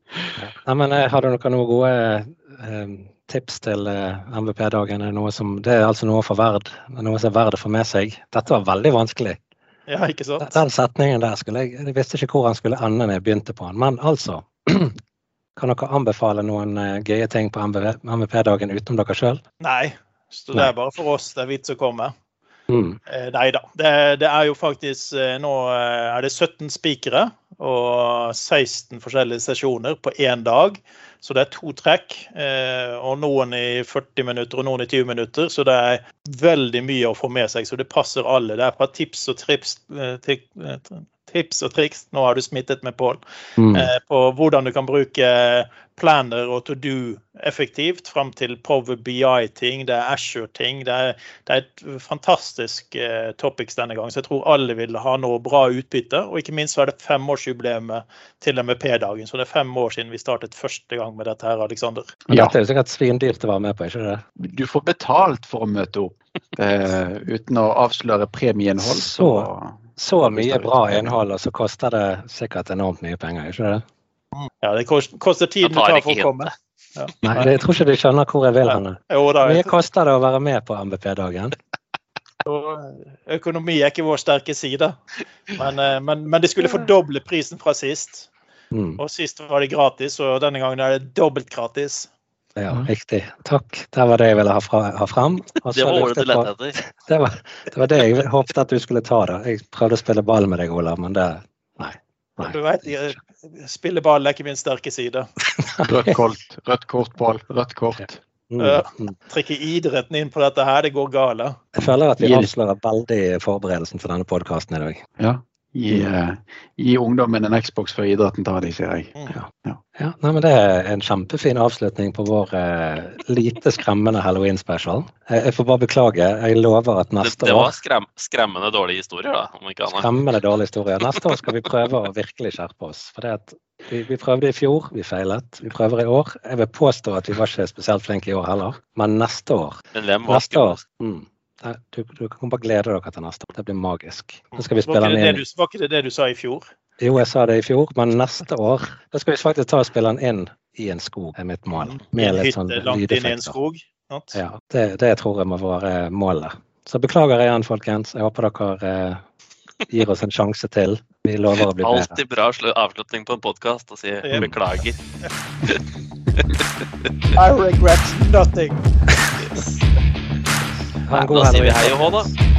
Nei, men jeg Har du noen noen gode eh, tips til eh, MVP-dagen? Er Noe som, det er altså noe for verd, noe som er verdt å få med seg. Dette var veldig vanskelig. Ja, ikke sant? Den setningen der skulle jeg Jeg visste ikke hvor han skulle ende når jeg begynte på den. Men altså Kan dere anbefale noen eh, gøye ting på MVP-dagen utenom dere sjøl? Nei. Så det er bare for oss det er vits å komme. Mm. Eh, nei da. Det, det er jo faktisk Nå er det 17 spikere og 16 forskjellige sesjoner på én dag. Så det er to trekk, eh, og noen i 40 minutter og noen i 20 minutter. Så det er veldig mye å få med seg, så det passer alle. Det er fra tips og trips eh, til, eh, Tips og triks, nå har du smittet med Pål, Mm. eh, på hvordan du kan bruke planner og to do effektivt, fram til Power BI-ting, det er Ashore-ting. Det, det er et fantastisk eh, topics denne gangen, så jeg tror alle vil ha noe bra utbytte. Og ikke minst så er det femårsjubileet til MVP-dagen, så det er fem år siden vi startet første gang med dette her, Aleksander. Ja. dette er jo sikkert svindyrt å være med på, ikke det? Du får betalt for å møte opp. Eh, uten å avsløre premieinnhold. Så Så mye bra innhold, og så koster det sikkert enormt mye penger, ikke det? Ja, det koster tiden Jeg det tar for å komme. Nei, jeg tror ikke de skjønner hvor jeg vil hen. Hvor mye koster det å være med på MVP-dagen? økonomi er ikke vår sterke side. Men, eh, men, men de skulle fordoble prisen fra sist. Mm. Og sist var det gratis, og denne gangen er det dobbelt gratis. Ja, riktig. Takk. Det var det jeg ville ha, fra, ha fram. Og Det var det du på- lette etter. Det var, det var det jeg håpet at du skulle ta. da. Jeg prøvde å spille ball med deg, Olav, men det Nei. Nei. Du vet, spille ball er ikke min sterke side. rødt kort, rødt kort, Pål. Rødt kort. Mm. Mm. Trekke idretten inn på dette her, det går gale. Jeg føler at vi avslører veldig forberedelsen for denne podkasten i dag. Ja. Gi, eh, gi ungdommen en Xbox før idretten tar de, sier jeg. Ja. Ja, nei, men Det er en kjempefin avslutning på vår eh, lite skremmende halloween-special. Jeg, jeg får bare beklage. Jeg lover at neste år det var skrem, skremmende dårlige historier, da, om ikke annet. Skremmende dårlig historie. Neste år skal vi prøve å virkelig skjerpe oss. For det at vi, vi prøvde i fjor, vi feilet. Vi prøver i år. Jeg vil påstå at vi var ikke spesielt flinke i år heller. Men neste år Men hvem var Neste år. Mm. Du, du kan bare glede dere til neste år. Det blir magisk. Vi Var ikke, den det det du, var ikke det det du sa i fjor? Jo, jeg sa det i fjor, men neste år da skal vi faktisk ta og spille den inn i en skog, er mitt mål. Med litt sånn langt inn i en lydeffekter. skog? sant? Ja, det, det tror jeg må være målet. Så beklager igjen, folkens. Jeg håper dere eh, gir oss en sjanse til. Vi lover å bli bedre. Alltid bra slu- avslutning på en podkast å si Ja. beklager. I regret nothing. Ha Da sier vi hei og hå, da.